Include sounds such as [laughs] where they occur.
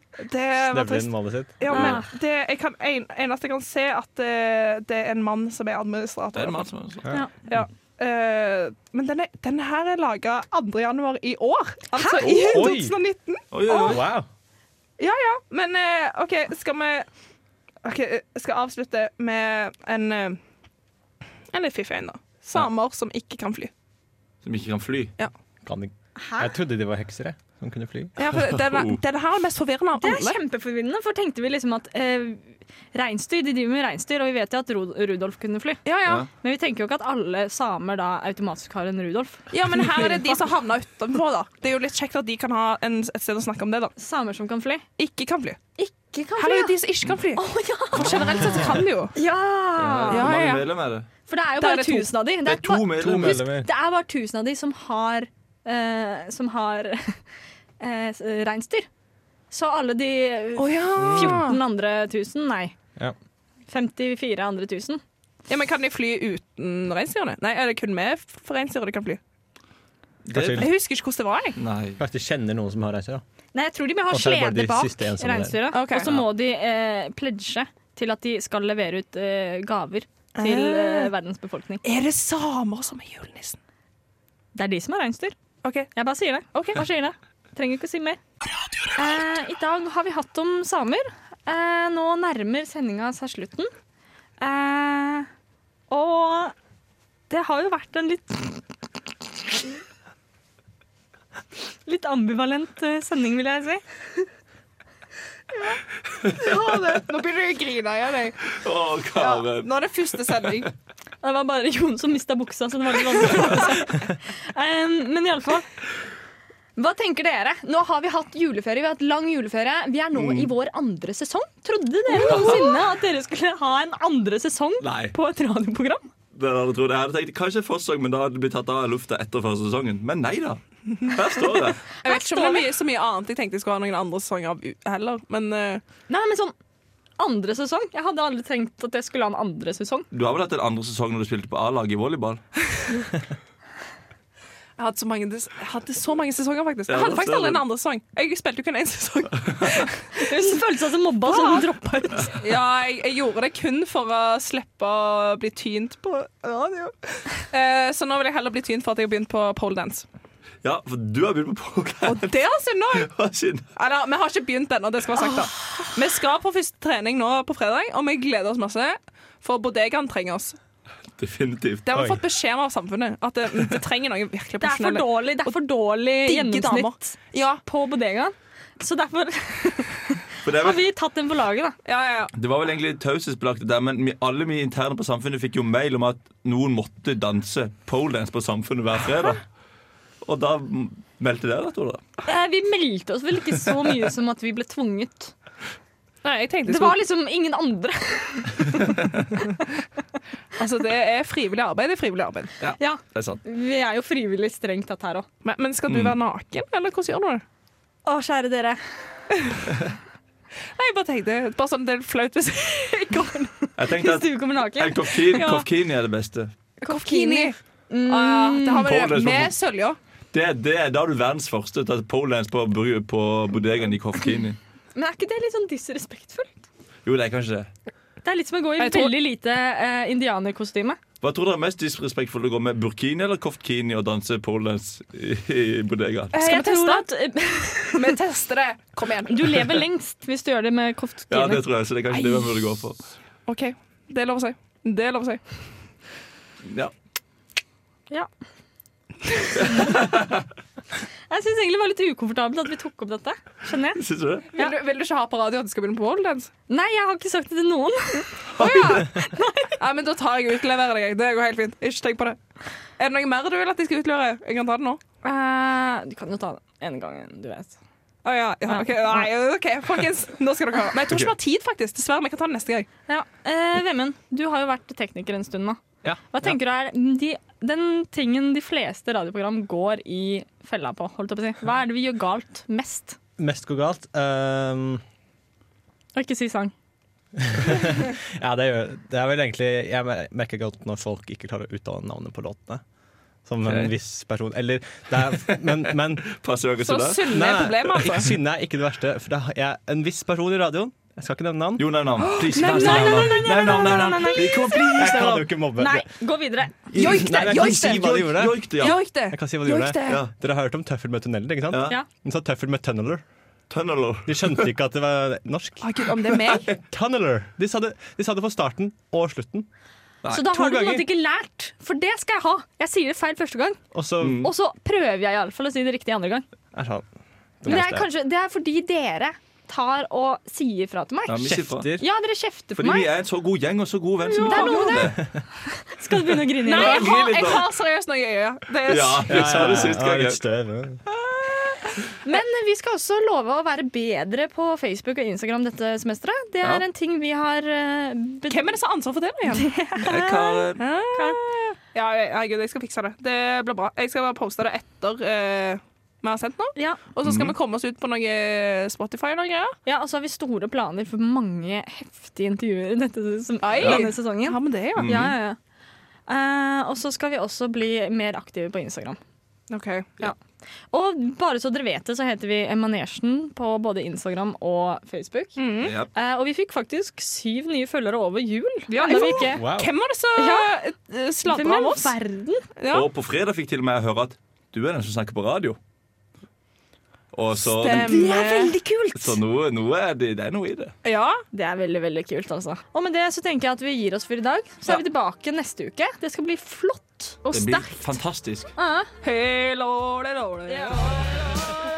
Det var Snevler inn trist. målet sitt. Ja, men det, jeg kan, en, eneste jeg kan se, at eh, det er en mann som er administrator. Det er en mann som er sånn. Ja. Eh, men denne, denne her er laga 2. januar i år. Altså i Oi! 2019. Oi, oi, oi. Wow. Ja, ja, men eh, OK, skal vi Ok, jeg skal avslutte med en eh, En litt fiffig en, da. Samer som ikke kan fly. Som ikke kan fly. Kan ikke- Jeg trodde de var heksere som kunne fly. Ja, for den, er- den her er mest forvirrende av Det er alle. kjempeforvirrende, for tenkte vi liksom at eh, reinsdyr de driver med reinsdyr, og vi vet jo at Ru- Rudolf kunne fly. Ja, ja. Ja. Men vi tenker jo ikke at alle samer da automatisk har en Rudolf. ja, men her er det de [laughs] som havna utenfor, da. Det er jo litt kjekt at de kan ha en, et sted å snakke om det, da. Samer som kan fly. Ikke kan fly. Ikke kan Her fly, er jo de som ikke kan fly. Å ja. For generelt sett så kan de jo. ja! Hvor Ja, mange ja. medlemmer er det? For det er jo Der er bare to. tusen av de. Det er to bare- To medlemmer. medlemmer. Det er bare tusen av de som har eh, Som har [laughs] eh, s- reinsdyr. Så alle de Å ja. 14 andre tusen, nei. Ja. 54 andre tusen. ja. Men kan de fly uten reinsdyrene? Nei, er det kun med for reinsdyr de kan fly? Det- Jeg husker ikke hvordan det var, jeg. Nei. Kanskje de kjenner noen som har reiser. da. Nei, jeg tror de må ha Og så er det bare slede de bak siste en som er- reinsdyra. Ok. Og så må de eh, pledge til at de skal levere ut eh, gaver til Ah. eh, verdens befolkning. Er det samer som er julenissen? Det er de som er reinsdyr. OK. Jeg bare sier det. Bare sier det. Trenger ikke å si mer. Eh, I dag har vi hatt om samer. Eh, nå nærmer sendinga seg slutten. Eh, og det har jo vært en litt [laughs] Litt ambivalent eh, sending, vil jeg si. Nå begynner jeg å grine igjen. jeg. Å, Ja, Karen. nå er det første sending. [laughs] Det var bare Jon som mista buksa, så det var litt vanskelig. [laughs] å få seg. um, men iallfall. Hva tenker dere? Nå har vi hatt juleferie. Vi har hatt lang juleferie. Vi er nå i vår andre sesong. Trodde dere noensinne at dere skulle ha en andre sesong Nei. på et radioprogram? Den hadde trodd. Jeg hadde tenkt kanskje forsøk, men da hadde det blitt tatt av lufta etter første sesongen. Men nei da. Her står [laughs] det. Jeg vet ikke om det er mye, så mye annet jeg tenkte jeg skulle ha noen andre sanger av u- heller, men eh, Nei, men sånn andre sesong? Jeg hadde aldri tenkt at jeg skulle ha en andre sesong. Du har vel hatt en andre sesong når du spilte på A-laget i volleyball? jeg hadde, så mange, dis- jeg hadde så mange sesonger, faktisk. Jeg Ja, hadde det faktisk ser aldri en du. andre sesong. Jeg spilte jo kun én sesong. [laughs] Hun følte seg så mobba, så hun droppa sånn, ut. Ja, jeg, jeg gjorde det kun for å slippe å bli tynt på radio. Eh, så nå vil jeg heller bli tynt for at jeg har begynt på pole dance. Ja, for du har begynt på poker. Og det har synd òg! Hva skjedde? Eller, vi har ikke begynt ennå, det skal være sagt. da. Vi skal på første trening nå på fredag, og vi gleder oss masse. For bodegaen trenger oss. Definitivt. Det har vi Oi. fått beskjed om av samfunnet. At det, det trenger noen Det er virkelig for profesjonelle. dårlig, det er for dårlig digge damer. gjennomsnitt Ja, på bodegaen. Så derfor har For det, er vel, vi tatt den på laget, da. ja, ja, ja. det var vel egentlig taushetsbelagt, det der, men vi, alle vi interne på Samfunnet fikk jo mail om at noen måtte danse poledance på Samfunnet hver fredag. Og da m- meldte dere, tror jeg. Eh, Vi meldte oss vel ikke så mye som at vi ble tvunget. Nei, jeg tenkte Det var liksom ingen andre. Altså, det er frivillig arbeid. Det er frivillig arbeid. [laughs] Ja, Det er sant. Vi er jo frivillig strengt tatt her òg. [laughs] Men, men skal du være naken, eller hvordan gjør du det? Å, kjære dere. Nei, jeg bare tenkte bare sånn, Det er flaut hvis [laughs] jeg går inn Jeg tenkte Hvis at du kommer en naken. kofkin, Ja. kofkini er det beste. Kofkini. Mm. Ah, det har vi det. Påløs- Med sølja. Det, det, da er du verdens første til å ta poledance på, bru- på bodegaen i kofkini. Men er ikke det litt sånn disrespektfullt? [laughs] Jo, det er kanskje det. Det er litt som å gå i Jeg tror- veldig lite eh, indianerkostyme. Hva tror dere er mest disrespektfullt å gå med burkini eller koftkini og danse poledance i, i bodegaen? Eh, Skal Jeg vi teste? tror at eh, Vi tester det. Kom igjen. [laughs] du lever lengst hvis du gjør det med Ja, koftkine. det tror jeg, så det er kanskje det vi burde gå for. OK. Det er lov å si. Det er lov å si. Ja. [laughs] jeg syns egentlig det var litt ukomfortabelt at vi tok opp dette. Skjønner jeg? Syns du det? Vil, du, vil du ikke ha på radio at du skal begynne på poledance? Nei, jeg har ikke sagt det til noen. Nei, men da tar jeg og utleverer deg. jeg. Det går helt fint. Ikke tenk på det. Er det noe mer du vil at jeg skal utlevere? Jeg kan ta det nå. Eh, du kan jo ta det en gang, du vet. Å ja. ja ok. Nei, OK, folkens. Nå skal dere høre. Men jeg tror ikke vi har tid, faktisk. Dessverre. Vi kan ta det neste gang. Ja. Eh, Vemund, du har jo vært tekniker en stund nå. Ja. Hva tenker du er de, den tingen de fleste radioprogram går i fella på? Holdt jeg på å si. Hva er det vi gjør galt mest? Mest går galt. ehm, Og ikke si sang. ja, det, gjør, det er vel egentlig Jeg mer- merker godt når folk ikke klarer å uttale navnet på låtene. Som Ok. en viss person Eller det er, Men, [laughs] men Passer dere Så til det? Sunne er problemet, ikke, altså. Synne er ikke det verste. For det er jeg, en viss person i radioen Jeg skal ikke nevne navn. Jo, nei, nei. Please, Nei, nei, nei, nei, nei, nei, nei, nei, nei. Vi kan please, Jeg kan nei, jo ikke mobbe. Nei, gå videre. Joik det, Nei, men jeg joik kan si det. hva nei. de gjorde. Joik det, ja. Joik det. Jeg kan si hva de gjorde. Joik det. Ja. Dere har hørt om tøffel med tunneler, ikke sant? Ja. Ja. De sa tøffel med tunneler. Tunneler. De skjønte ikke at det var norsk. Å, Gud, om det er meg? Tunneler! De sa det, de sa det på starten og slutten. Så da to har du på en ganger. måte ikke lært. For det skal jeg ha. Jeg sier det feil første gang, Og så Mm. og så prøver jeg i alle fall å si det riktig andre gang. er sånn. Men det er, kanskje, det er fordi dere tar og sier fra til meg. Ja, vi sier fra. Kjefter. Ja, dere kjefter på Fordi vi meg. er en så god gjeng og så gode venn som Det er noe med det. Skal du begynne å grine? Nei, igjen? jeg har, jeg har seriøst noe i øyet. Det er Ja, jeg sa det sist Ja, gang. litt støv. ja. Men vi skal også love å være bedre på Facebook og Instagram dette semesteret. Det er Ja. en ting vi har eh, be- Hvem er det som har ansvar for det nå igjen? Jeg har, eh, Ja, jeg, jeg, jeg skal fikse det. Det blir bra. Jeg skal bare poste det etter eh, vi har sendt nå. Ja. Og så skal vi komme oss ut på noe eh, Spotify og noe greier. ja, og så har vi store planer for mange heftige intervjuer dette, som, Oi. denne sesongen. Ja, men det, ja. Ja, ja, ja. Eh, og så skal vi også bli mer aktive på Instagram. OK. Ja. Og bare så dere vet det, så heter vi Emanesjen på både Instagram og Facebook. ja. Eh, og vi fikk faktisk syv nye følgere over jul. Ja, Da vi jeg- ikke Wow. Hvem var det som ja. Hvem sladra i av oss? verden? Ja. Og på fredag fikk til og med jeg høre at du er den som snakker på radio. Og så, Stemmer. så noe, noe er det, det er noe i det. Ja. Det er veldig veldig kult, altså. Og med det så tenker jeg at vi gir oss for i dag. Så er vi tilbake neste uke. Det skal bli flott og Det blir sterkt. fantastisk. Ja.